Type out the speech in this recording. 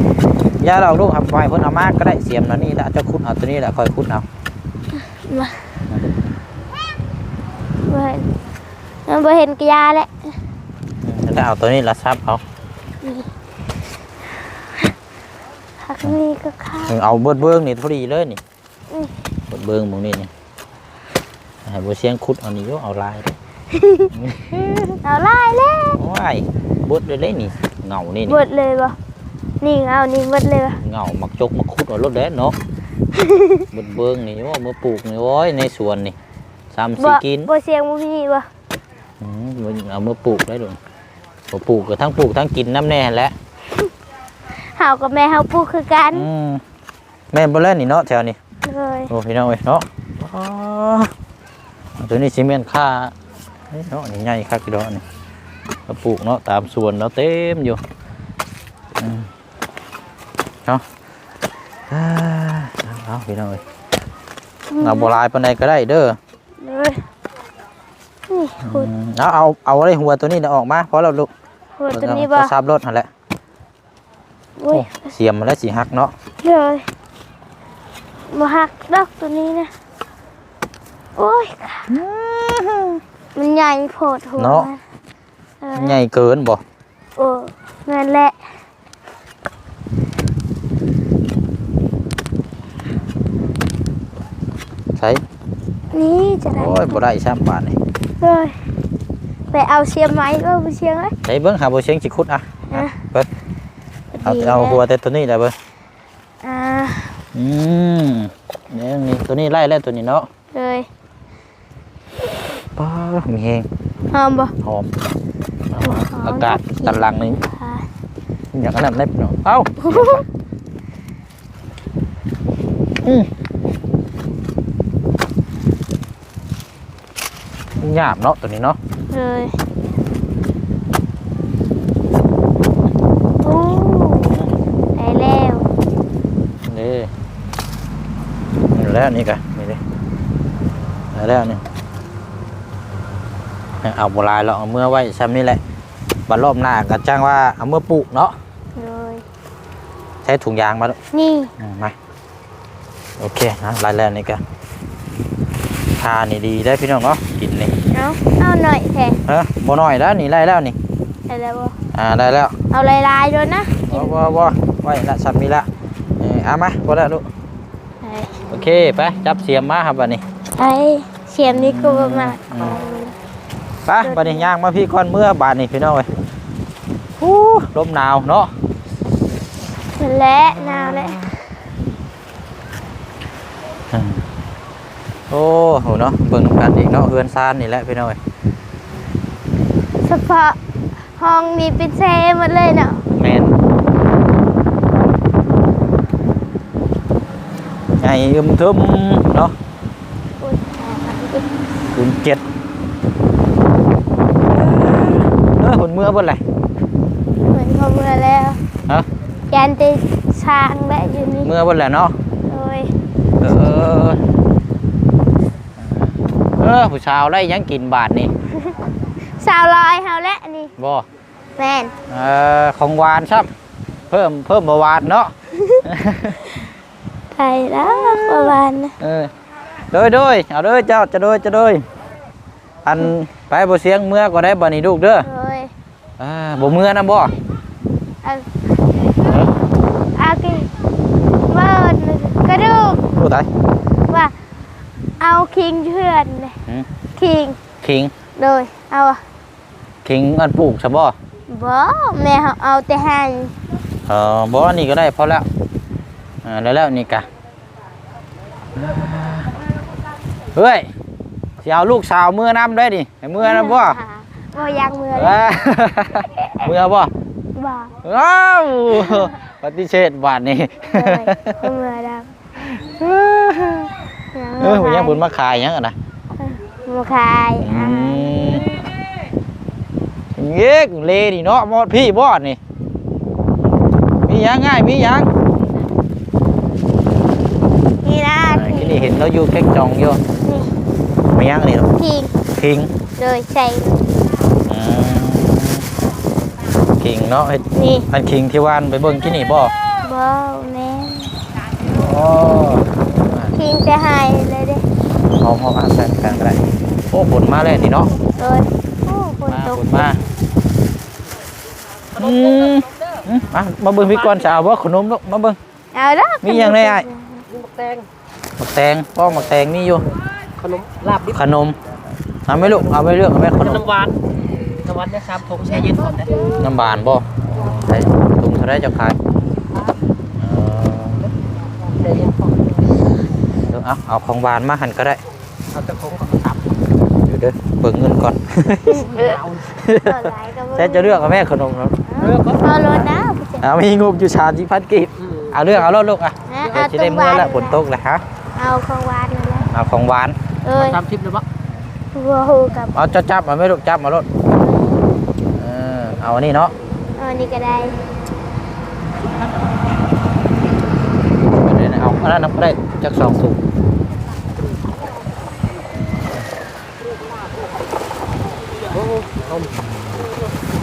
อย่าเราลูกครับไว้เพิ่นเอามาก็ได้เสียมแล้วนี่ละเจะขุดเอาตัวนี้แหละค่อยขุดเอามาบ่เห็นมันบ่เห็นกระยาแล้วอืมแล้วเอาตัวนี้ละซับเอา หักนี่ก็ข้าวเอาเบิดเบิ้งนี่พอดีเลยนี่อืมเบิดเบิ้งหมองนี่นี่ให้บ่เสียงขุดเอานี่อยู่เอาลายเด้อเอาไล่แล้วว้ายเบิดเลยเด้นี่เงานี่เบินี่ดเลยบ่นี่เอานี่เบิดเลยบ่เงามักจกมาขุดเอารถเด้เนาะเบิดเบิ้งนี่ว่ามือปลูกนี่โอ้ยในสวนนี่สามบ่สี่กินบ่เสียงบ่มีบ่อืมเอามือปลูกได้ดูบ่ปลูกก็ทั้งปลูกทั้งกินน้ำแน่แหละ เฮากับแม่เฮาปลูกคือกันอืมแม่นบ่เล่นนี่เนาะแถวนี้เลยโอ้พี่น้องเอ้ยเนาะอ๋อตัวนี้ซีเมนต์ค่าเฮ้ยเนาะใหญ่ๆคักพี่น้องนี่ก็ปลูกเนาะตามสวนเนาะเต็มอยู่อืมเนาะอ่าเอาพี่น้องเอ้ยเอาโบราณปานใดก็ได้เด้อ เลยนี่อืขุดมเอาเอาเอาอะไรหัวตัวนี้น่ะออกมาเพราะเราลูกขุดตัวนี้บ่ทราบรถนั่นแหละ เสียมมาแล้วสีหักเนาะเลยมาหักดอกตัวนี้นะ โอ้ยมันใหญ่โผดหัวเนาะใหญ่เกินบ่โอ้นั่นแหละใช้นี่จะได้โอ้ยบ่ได้สามบาทนี่เลยไปเอาเสียมไหม้ก็เชียงไลยใช่เบิ้งหาบ่เชียงจิคุดอะเบิ้ง เอาเอาหัวแต่ตัวนี้ได้เบิ่งอ่าอืมเนี่ยนี่ตัวนี้ไล่แล้วตัวนี้เนาะเลยป้ามีแฮงหอมบ่หอมอากาศตันหลังนี่ค่ะอย่างนั้นได้เนาะเอ้าอืมหยาบเนาะตัวนี้เนาะเลยโอ้ได้แล้ว นี่นี่ แล้วนี่กะนี่ดิได้แล้วนี่เอาโบราณเราเอาเมื่อไว้ซ้ำนี่แหละบัดรอบหน้าก็จ้างว่าเอาเมื่อปลูกเนาะเลยใช้ถุงยางมาแล้วนี่อืมมาโอเคนะรายแล้วนี่กะทานี่ดีได้พี่น้องเนาะกินนี่เอาเอาหน่อยแท้เออบ่น้อยแล้วนี่ไล่แล้วนี่ได้แล้วบ่อ่าได้แล้วเอาลายๆด้วยนะบ่บ่บ่ไว้ละซ้ำนี่ละเออเอามาบ่แล้วลูกไปโอ เคไปจับเสียมมาครับบัดนี้ไปเสียมนี่ก็ประมาณอืมไปบัดนี้ย่างมาพี่ก่อนเมื่อบาดนี้พี่น้องเอ้ยฮู้ลมหนาวเนาะและนาวและอืมโอ้โหเนาะเบิ่งน้ำกันอีกเนาะเฮือนซานนี่แหละพี่น้องเอ้ยเฉพาะห้องนี้เป็นเซหมดเลยเนาะ แม่นไอ้อึมทึมเนาะอุ๊ยคูณเจ็ดเออคนเมื่อเบิ่นเลยเหมือนเขาเมื่อแล้วฮะยันติช้างและอยู่นี่เมื่อเบิ่นแหละเนาะโดยเออเออผู้ชาวได้หยังกินบาทนี่สาวลอยเฮาและนี่บ่แม่นเออของหวานครับเพิ่มเพิ่มเบาหวานเนาะ ไปแล้วประมาณนะเออโดยโดยเอาเด้อเจ้าจะโดยจะโดยอันไปบ่เสียงเมื่อก็ได้บ่นี่ลูกเด้อโดยอ่าบ่เมื่อนะบ่เอาเอากินเบิดกระดูกผู้ตายว่าเอาคิงเพื่อนเลยหืมคิงคิงโดยเอาอะคิงอันปลูกใช่บ่บ่แม่เขาเอาแต่ให้เออบ่อันนี้ก็ได้พอแล้ว อ่าแล้วแล้วนี่กะเฮ้ยสิเอาลูกสาวเมื่อน้ำได้ดิให้เมื่อนะบ่บ่อยากมือเอ้ยเมื่อบ่บ่ว้าวปฏิเสธบาทนี่เลยบ่มือดำเออมันยังบุญมาขายยังอะนะบ่ขายอือ่ามเงี้ยเลนี่เนาะหมดพี่บอดนี่มีหยังง่ายมีหยัง นี่นะ อ่าที่นี่ เห็นเราอยู่แก๊กจองอยู่นี่มีหยังนี่เนาะคิงคิงโดยใส่อืมคิงเนาะเฮ็ดนี่อันคิงที่ว่านไปเบิ่งที่นี่บ่บ่แม่นอ๋อคิงจะให้เลยเด้เอาเอาอ่านแทนกันก็ได้โอ้ฝนมาแล้วนี่เนาะโดยโอ้ฝนมาตกฝนมาอืมอืมมามาเบิ่งพี่ก่อนจะเอาบ่ขนมลูกมาเบิ่งเอาเด้อมีหยังได้อ้ายหมกแตงหมัก แตงป้องหมักแตงมีอยู่ ขนมลาบดิบขนมเอาไหม่ลูกเอาไม่เลือกเอาไหม่ขนมน้ำหวานน้ำหวานนะครับผมแช่เย็นก่อนนะน้ำบานบ่ใส่ถุงเท่าไรจะขายเออแช่เย็นก่อนเดี๋ยวเอาเอาของบานมาหันก็ได้เอาตะคงกับตับเดี๋ยวเด้อเบิกเงินก่อนเอาเอาหลายก็บ่ใช่จะเลือกเอาแม่ขนมเนาะเอารถนะผู้ชายเอามีงบอยู่ชาที่พันกีบเอาเลือกเอารถลูกอะนะเดี๋ยวจะได้เมื่อแล้วฝนตกเลยฮะ เอาของหวานนั่นแหละเอาของหวานเอ้ยตามทิปเลยปะวัวหูกับเอาจับจับเอาไหม่ลูกจับมารถเออเอาอันนี้เนาะเอาอันนี้ก็ได้เดี๋ยวนะเอาอันนั้นก็ได้จักสองสูบ